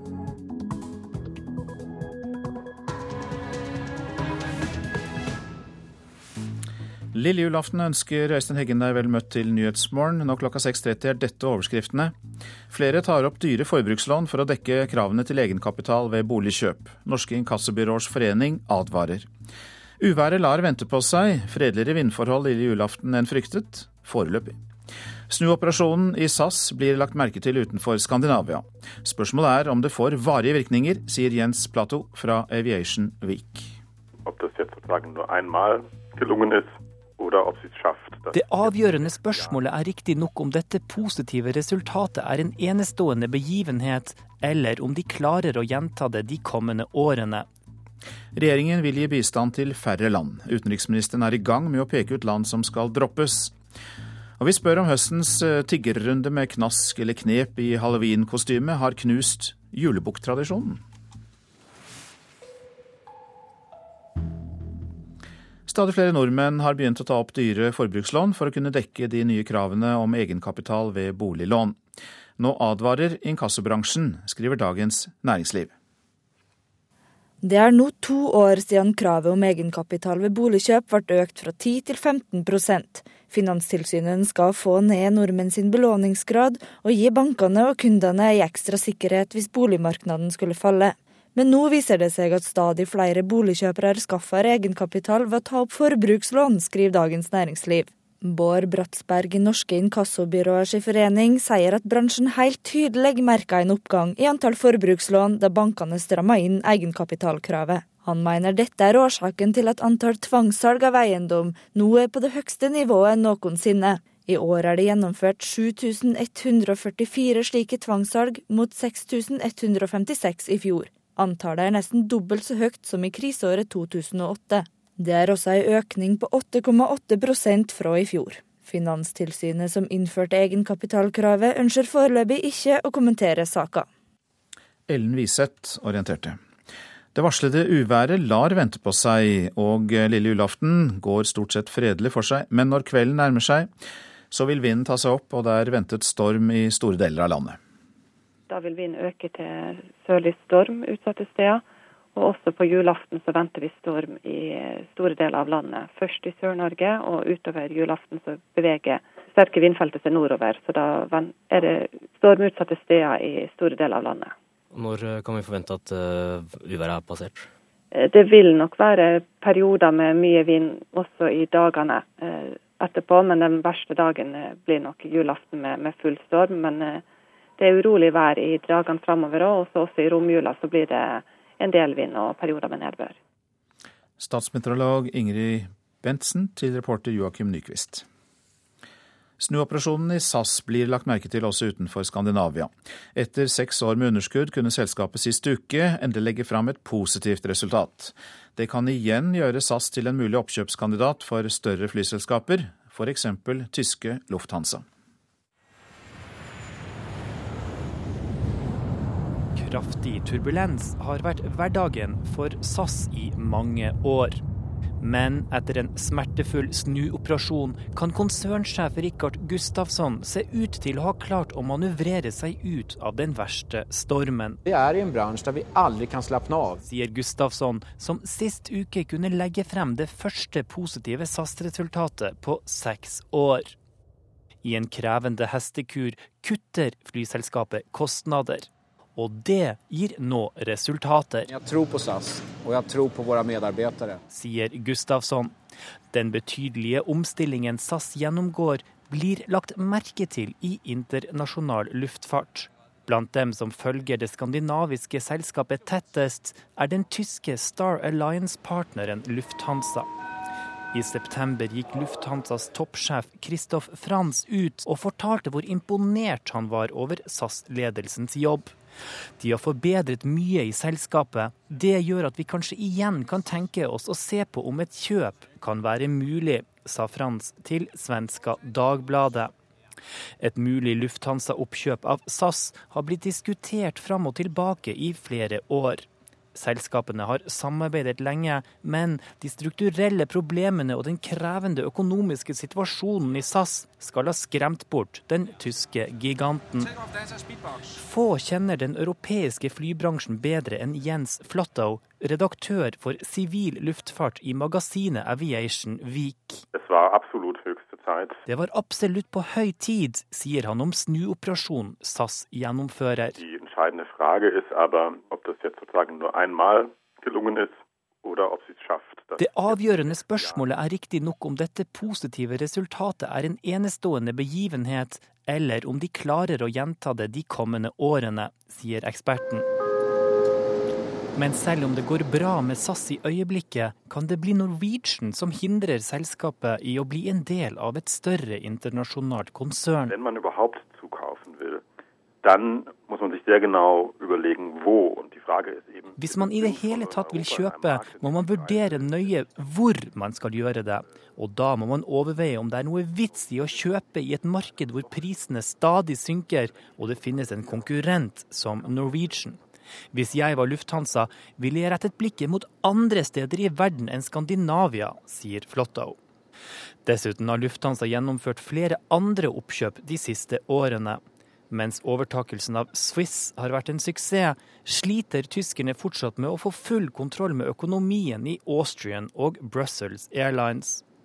Lille julaften ønsker Øystein Heggen deg vel møtt til Nyhetsmorgen. Nå klokka 6.30 er dette overskriftene. Flere tar opp dyre forbrukslån for å dekke kravene til egenkapital ved boligkjøp. Norske inkassobyråers forening advarer. Uværet lar vente på seg. Fredeligere vindforhold lille julaften enn fryktet. Foreløpig. Snuoperasjonen i SAS blir lagt merke til utenfor Skandinavia. Spørsmålet er om det får varige virkninger, sier Jens Plato fra Aviation Week. Det avgjørende spørsmålet er riktignok om dette positive resultatet er en enestående begivenhet, eller om de klarer å gjenta det de kommende årene. Regjeringen vil gi bistand til færre land. Utenriksministeren er i gang med å peke ut land som skal droppes. Og vi spør om høstens eh, tiggerrunde med knask eller knep i halloweenkostyme har knust julebukktradisjonen. Stadig flere nordmenn har begynt å ta opp dyre forbrukslån for å kunne dekke de nye kravene om egenkapital ved boliglån. Nå advarer inkassobransjen, skriver Dagens Næringsliv. Det er nå to år siden kravet om egenkapital ved boligkjøp ble økt fra 10 til 15 Finanstilsynet skal få ned nordmenn sin belåningsgrad og gi bankene og kundene ei ekstra sikkerhet hvis boligmarkedet skulle falle. Men nå viser det seg at stadig flere boligkjøpere skaffer egenkapital ved å ta opp forbrukslån, skriver Dagens Næringsliv. Bård Bratsberg i Norske Inkassobyråers forening sier at bransjen helt tydelig merker en oppgang i antall forbrukslån da bankene strammer inn egenkapitalkravet. Han mener dette er årsaken til at antall tvangssalg av eiendom nå er på det høyeste nivået noensinne. I år er det gjennomført 7144 slike tvangssalg, mot 6156 i fjor. Antallet er nesten dobbelt så høyt som i kriseåret 2008. Det er også en økning på 8,8% fra i fjor. Finanstilsynet som innførte egenkapitalkravet, ønsker foreløpig ikke å kommentere saka. Ellen Wiseth orienterte. Det varslede uværet lar vente på seg, og lille julaften går stort sett fredelig for seg. Men når kvelden nærmer seg, så vil vinden ta seg opp, og det er ventet storm i store deler av landet. Da vil vinden øke til sørlig storm utsatte steder. Og også på julaften så venter vi storm i store deler av landet. Først i Sør-Norge, og utover julaften så beveger sterke vindfeltet seg nordover. Så da er det stormutsatte steder i store deler av landet. Når kan vi forvente at uh, uværet er passert? Det vil nok være perioder med mye vind også i dagene etterpå, men den verste dagen blir nok julaften med, med full storm. Men det er urolig vær i dagene framover òg, og også i romjula så blir det en del vind og perioder med nedbør. Statsmeteorolog Ingrid Bentsen til reporter Joakim Nyquist. Snuoperasjonen i SAS blir lagt merke til også utenfor Skandinavia. Etter seks år med underskudd kunne selskapet sist uke endelig legge fram et positivt resultat. Det kan igjen gjøre SAS til en mulig oppkjøpskandidat for større flyselskaper, f.eks. tyske Lufthansa. Kraftig turbulens har vært hverdagen for SAS i mange år. Men etter en smertefull snuoperasjon kan konsernsjef Rikard Gustafsson se ut til å ha klart å manøvrere seg ut av den verste stormen. Vi er i en bransje der vi aldri kan slappe av. Sier Gustafsson, som sist uke kunne legge frem det første positive SAS-resultatet på seks år. I en krevende hestekur kutter flyselskapet kostnader. Og det gir nå resultater. Jeg tror på SAS, og jeg tror på våre medarbeidere. Sier Gustafsson. Den betydelige omstillingen SAS gjennomgår, blir lagt merke til i internasjonal luftfart. Blant dem som følger det skandinaviske selskapet tettest, er den tyske Star Alliance-partneren Lufthansa. I september gikk Lufthansas toppsjef Christoph Franz ut og fortalte hvor imponert han var over SAS-ledelsens jobb. De har forbedret mye i selskapet. Det gjør at vi kanskje igjen kan tenke oss å se på om et kjøp kan være mulig, sa Frans til svenska Dagbladet. Et mulig Lufthansa-oppkjøp av SAS har blitt diskutert fram og tilbake i flere år. Selskapene har samarbeidet lenge, men de strukturelle problemene og den krevende økonomiske situasjonen i SAS skal ha skremt bort den tyske giganten. Få kjenner den europeiske flybransjen bedre enn Jens Flottow, redaktør for sivil luftfart i magasinet Aviation Week. Det var absolutt på høy tid, sier han om snuoperasjonen SAS gjennomfører. Die entscheidende Frage ist aber, ob das jetzt sozusagen nur einmal gelungen ist oder ob sie es schafft. Det avgjørende spørsmålet er riktignok om dette positive resultatet er en enestående begivenhet, eller om de klarer å gjenta det de kommende årene, sier eksperten. Men selv om det går bra med SAS i øyeblikket, kan det bli Norwegian som hindrer selskapet i å bli en del av et større internasjonalt konsern. Wenn man überhaupt dann muss man sich sehr genau überlegen, wo. Und die Frage ist eben... Hvis man i det hele tatt vil kjøpe, må man vurdere nøye hvor man skal gjøre det. Og da må man overveie om det er noe vits i å kjøpe i et marked hvor prisene stadig synker, og det finnes en konkurrent som Norwegian. Hvis jeg var Lufthansa, ville jeg rettet blikket mot andre steder i verden enn Skandinavia, sier Flottow. Dessuten har Lufthansa gjennomført flere andre oppkjøp de siste årene. Mens overtakelsen av Swiss har vært en suksess, sliter tyskerne fortsatt med å få full kontroll med økonomien i Austrian og Brussels Airlines.